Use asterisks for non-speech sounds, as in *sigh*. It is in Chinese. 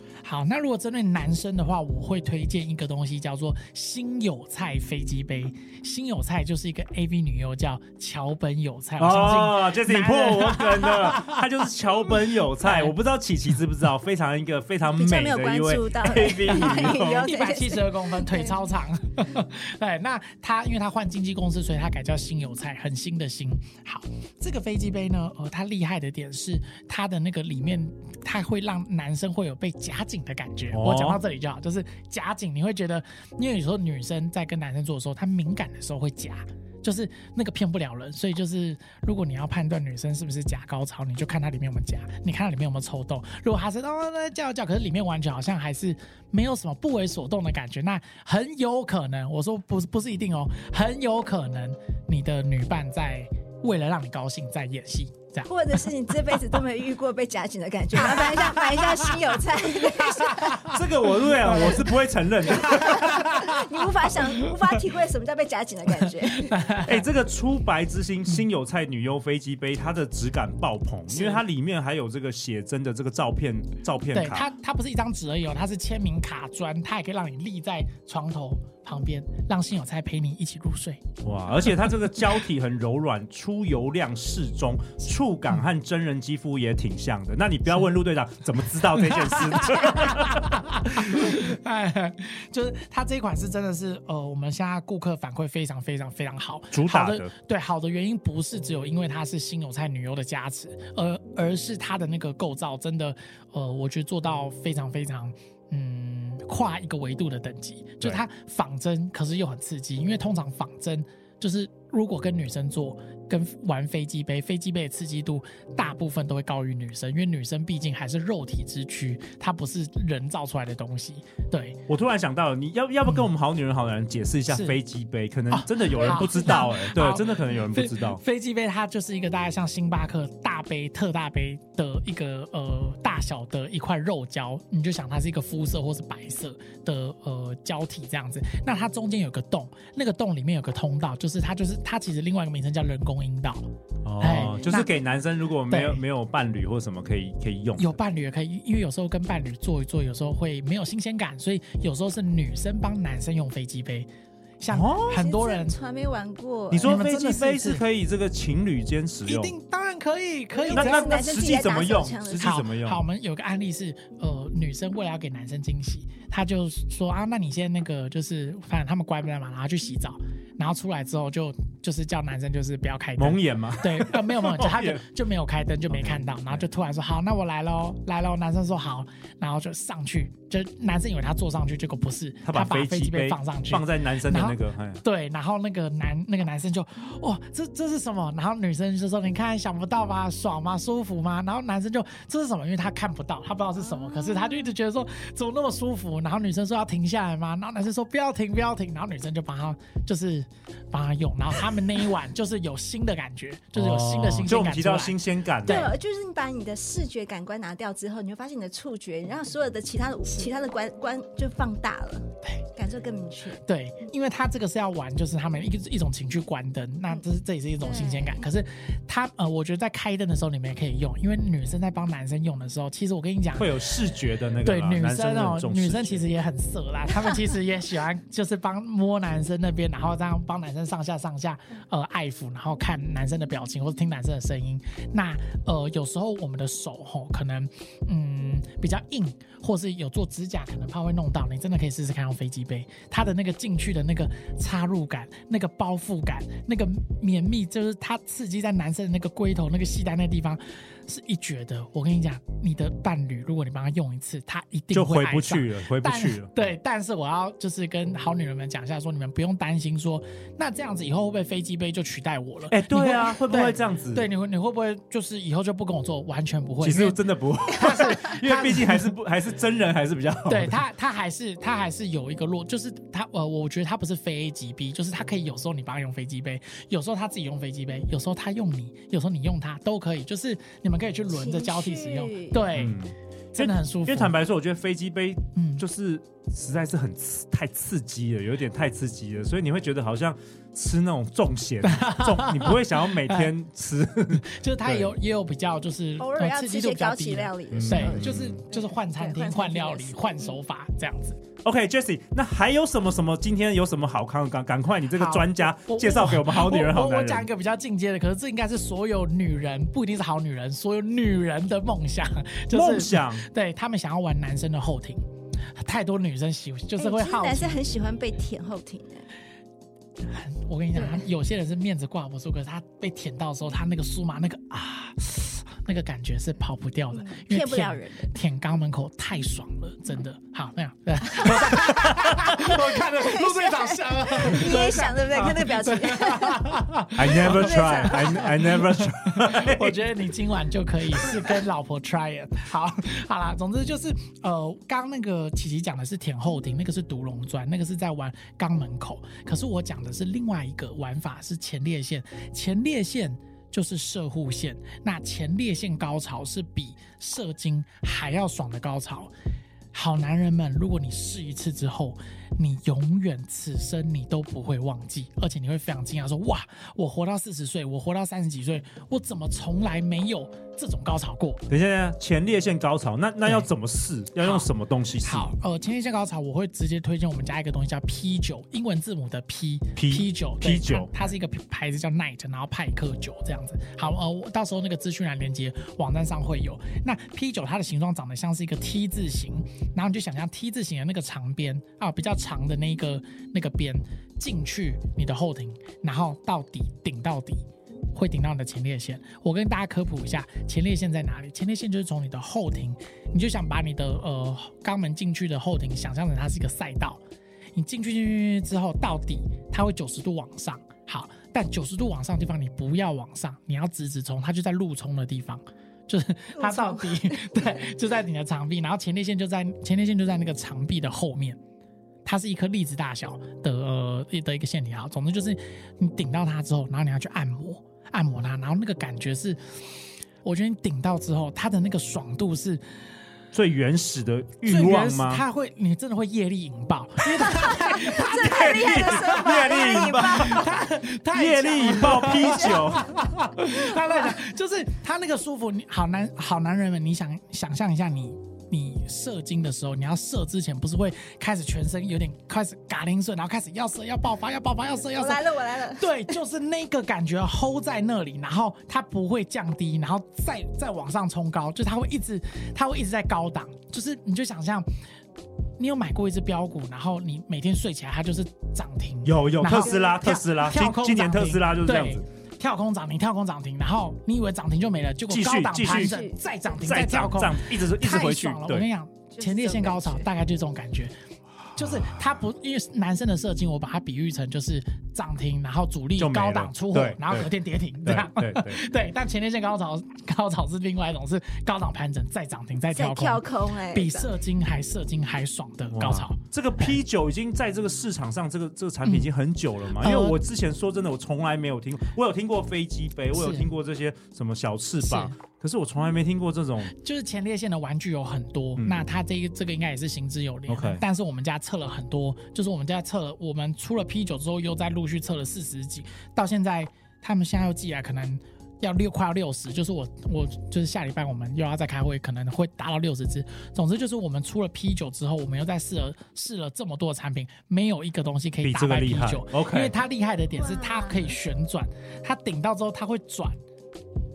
好，那如果针对男生的话，我会推荐一个东西叫做新有菜飞机杯。新有菜就是一个 AV 女优叫桥本有菜，我相信、哦，这是你男破人我梗的， *laughs* 他就是桥本有菜。哎我不知道琪琪知不知道，非常一个非常比较美没有的关一位注 *laughs* 到 *laughs* AV 女优。有一百七十二公分，腿超长。对，那他因为他换经纪公司，所以他改叫新油菜，很新的新。好，这个飞机杯呢，呃，它厉害的点是它的那个里面，它会让男生会有被夹紧的感觉。哦我讲到这里就好，就是夹紧，你会觉得，因为有时候女生在跟男生做的时候，她敏感的时候会夹。就是那个骗不了人，所以就是如果你要判断女生是不是假高潮，你就看她里面有没有假，你看她里面有没有抽动。如果她是哦那叫叫，可是里面完全好像还是没有什么不为所动的感觉，那很有可能，我说不是不是一定哦，很有可能你的女伴在为了让你高兴在演戏，这样。或者是你这辈子都没遇过被夹紧的 *laughs* 感觉，麻烦一下买一下新油菜， *laughs* 这个我对啊，我是不会承认的。你无法想无法体会什么叫被夹紧的感觉。哎、这个初白之嗯星新有菜女优飞机杯，它的质感爆棚，因为它里面还有这个写真的这个照片照片对卡它，它不是一张纸而已哦，它是签名卡砖，它也可以让你立在床头旁边，让新友菜陪你一起入睡。哇！而且它这个胶体很柔软，出油量适中，触感和真人肌肤也挺像的。那你不要问陆队长怎么知道这件 *laughs* 事，哎，就是它这一款是真的是呃，我们现在顾客反馈非常非常非常好，主打好的的对好的原因不是只有因为它是新有菜女优的加持，而而是它的那个构造真的呃，我觉得做到非常非常。嗯，跨一个维度的等级，就对它仿真，可是又很刺激，因为通常仿真就是如果跟女生做，跟玩飞机杯，飞机杯的刺激度大部分都会高于女生，因为女生毕竟还是肉体之躯，它不是人造出来的东西。对，我突然想到了，你要要不跟我们好女人好男人解释一下是哦飞机杯？可能啊真的有人不知道哎、对，好真的可能有人不知道。飞机杯它就是一个大概像星巴克大杯、特大杯的一个呃大小的一块肉胶，你就想它是一个肤色或是白色的呃胶体这样子。那它中间有个洞，那个洞里面有个通道，就是它就是它其实另外一个名称叫人工阴道，哎哦，就是那给男生如果没有对没有伴侣或什么可以可以用的有伴侣也可以，因为有时候跟伴侣做一做，有时候会没有新鲜感，所以有时候是女生帮男生用飞机杯，像 *laughs* 很多人从来没玩过。你说哎你们飞真机的杯是是可以这个情侣间使一用？定当然可以，可以那那这样是那男生实自己际在怎打么手用？枪的实际好怎么用？好，我们有个案例是，呃，女生为了要给男生惊喜，她就说啊，那你先那个就是，反正他们乖不乖嘛，然后去洗澡，然后出来之后就就是叫男生就是不要开灯蒙。眼吗？对，呃，没有 *laughs* 没有，就他就蒙哎就没有开灯，就没看到，然后就突然说好，那我来喽，来喽。男生说好，然后就上去，就男生以为他坐上去，结果不是，他把他飞飞机杯杯放上去，放在男生的那个，哎对，然后那个男那个男生就哇，这这是什么？然后女生就说：“你看，想不到吧？爽吗？舒服吗？”然后男生就这是什么？因为他看不到，他不知道是什啊么，可是他就一直觉得说怎么那么舒服。然后女生说要停下来吗？然后男生说不要停，不要停。然后女生就帮他就是帮他用，然后他们那一晚就是有新的感觉，就是有新的新哦就鲜我们感提出到来。新鲜感，对，就是你把你的视觉感官拿掉之后，你会发现你的触觉，然后所有的其他的其他的官官就放大了，对，嗯感受更明确。对，因为他这个是要玩，就是他们一个一种情绪关灯，那这是这也是一种新鲜感。可是他呃，我觉得在开灯的时候你们也可以用，因为女生在帮男生用的时候，其实我跟你讲。会有视觉的那个对啦。女男生真的很哦重，视女生其实也很色啦，她们其实也喜欢就是帮摸男生那边，然后这样帮男生上下上下呃爱抚，然后看男生的表情或者听男生的声音。那呃有时候我们的手吼、可能嗯比较硬，或是有做指甲可能怕会弄到，你真的可以试试看用飞机杯，它的那个进去的那个插入感、那个包覆感、那个绵密，就是它刺激在男生的那个龟头、那个系带那个地方，是一绝的。我跟你讲，你的伴侣，如果你帮他用一次，他一定就会回爱不上去了，回不但去了。 *laughs* 嗯对，但是我要就是跟好女人们讲一下说你们不用担心说，那这样子以后会不会飞机杯就取代我了？哎，对啊，会不会对这样子？对，，你会你会不会就是以后就不跟我做？完全不会，其因实为真的不会， *laughs* 他是 *laughs* 因为毕竟还是不还是真人还是比较好。对，他，他还是他还是有一个落，就是他呃，我觉得他不是非 A 即 B，就是他可以有时候你帮他用飞机杯，有时候他自己用飞机杯，有时候他用你，有时候你用他都可以，就是你们可以去轮着交替使用情绪，对，嗯，真的很舒服。因为坦白说，我觉得飞机杯嗯，就是实在是很刺太刺激了，有点太刺激了，所以你会觉得好像吃那种重 *laughs* 咸重，你不会想要每天吃。就是他对也有也有比较就是偶尔呃要刺吃激度些比较高低级的料理的嗯时对候，，就是就是换餐对换餐厅、厅换料理、也是换手法这样子。 OK, Jesse，那还有什么什么？今天有什么好康的？赶赶快，你这个好专家我介绍给我们好女人、好我我我男讲一人。个比较进阶的，可是这应该是所有女人，不一定是好女人，所有女人的梦想， *laughs* 就是梦想对他们想要玩男生的后庭。太多女生喜，就哎是会其实好男奇生。很喜欢被舔后庭哎， *laughs* 我跟你讲，有些人是面子挂不住，可是他被舔到的时候，他那个酥麻，那个啊，那个感觉是跑不掉的嗯，因为骗不了人的。舔肛门口太爽了，真的。好，那样。 *laughs* 对我看着陆队长笑了。你也想对不对？看那个 *laughs* 表情， I never try, I I never try。 *laughs* 我觉得你今晚就可以是跟老婆 try it。好，好啦，总之就是呃，刚那个琪琪讲的是舔后庭，那个是独龙钻，那个是在玩肛门口。可是我讲的是另外一个玩法，是前列腺，前列腺。就是射护腺，那前列腺高潮是比射精还要爽的高潮。好男人们，如果你试一次之后，你永远此生你都不会忘记，而且你会非常惊讶说：“哇，我活到四十岁，我活到三十几岁，我怎么从来没有这种高潮过等一下，前列腺高潮，那那对要怎么试？要用什么东西？”试？好，呃，前列腺高潮我会直接推荐我们家一个东西叫 P 酒，英文字母的 P P 酒 P 酒它它是一个牌子叫 Night，然后派克酒这样子。好，呃，我到时候那个资讯栏连接网站上会有。那 P 酒它的形状长得像是一个 T 字形，然后你就想象 T 字形的那个长边啊，比较长的那个那个边进去你的后庭，然后到底顶到底。会顶到你的前列腺。我跟大家科普一下，前列腺在哪里？前列腺就是从你的后庭，你就想把你的呃肛门进去的后庭想象成它是一个赛道，你进去进去进去之后到底它会九十度往上。好，但九十度往上的地方你不要往上，你要直直冲，它就在路冲的地方。就是它到底 *laughs* 对，就在你的肠壁，然后前列腺就在前列腺就在那个肠壁的后面，它是一颗粒子大小的呃的一个腺体啊。总之就是你顶到它之后，然后你要去按摩按摩它，然后那个感觉是，我觉得你顶到之后，它的那个爽度是最原始的欲最原望始吗？它会你真的会业力引爆，因为它这太厉害 *laughs* 了，是业吧力引爆， *laughs* 太业强力了引爆啤酒。*laughs* 他在讲，就是他那个舒服，你好男好男人们，你想想象一下你。你射精的时候，你要射之前，不是会开始全身有点开始嘎铃顺，然后开始要射要爆发要爆发要 *laughs* 射要我射，来了，我来了。对，就是那个感觉 hold 在那里，然后它不会降低，然后再再往上冲高，就它会一直，它会一直在高档，就是你就想象，你有买过一只标股，然后你每天睡起来它就是涨停，有有然后特斯拉，跳特斯拉，今跳空今年涨特停斯拉就是这样对子。跳空涨停，跳空涨停，然后你以为涨停就没了，结果继续高档继续盘整，再涨停，再跳涨空，涨，一直一直太回去爽了。。我跟你对，讲，前列腺高潮大概就这种感觉，就是它不因为男生的射精，我把它比喻成就是涨停，然后主力就没了高档出货对，然后对核电跌停这对样。对对。 *laughs* 对，但前列腺高潮高潮是另外一种，是高档盘整再涨停再在跳空，跳空哎，比射精还射精还爽的高潮哇。这个 P 酒已经在这个市场上，这个这个产品已经很久了嘛？因嗯为我之前说真的，我从来没有听，我有听过飞机杯，我有是听过这些什么小翅膀，可是我从来没听过这种。就是前列腺的玩具有很多，嗯那它这一这个应该也是行之有年。 OK 但是我们家测了很多，就是我们家测了，我们出了 P 九之后，又在陆续测了四十几，到现在他们现在又寄来，可能要六快要六十，就是我我就是下礼拜我们又要再开会，可能会达到六十只。总之就是我们出了 P 九之后，我们又在试了试了这么多的产品，没有一个东西可以比打这个败厉 P 害九， OK 因为它厉害的点是它可以旋转，它顶到之后它会转。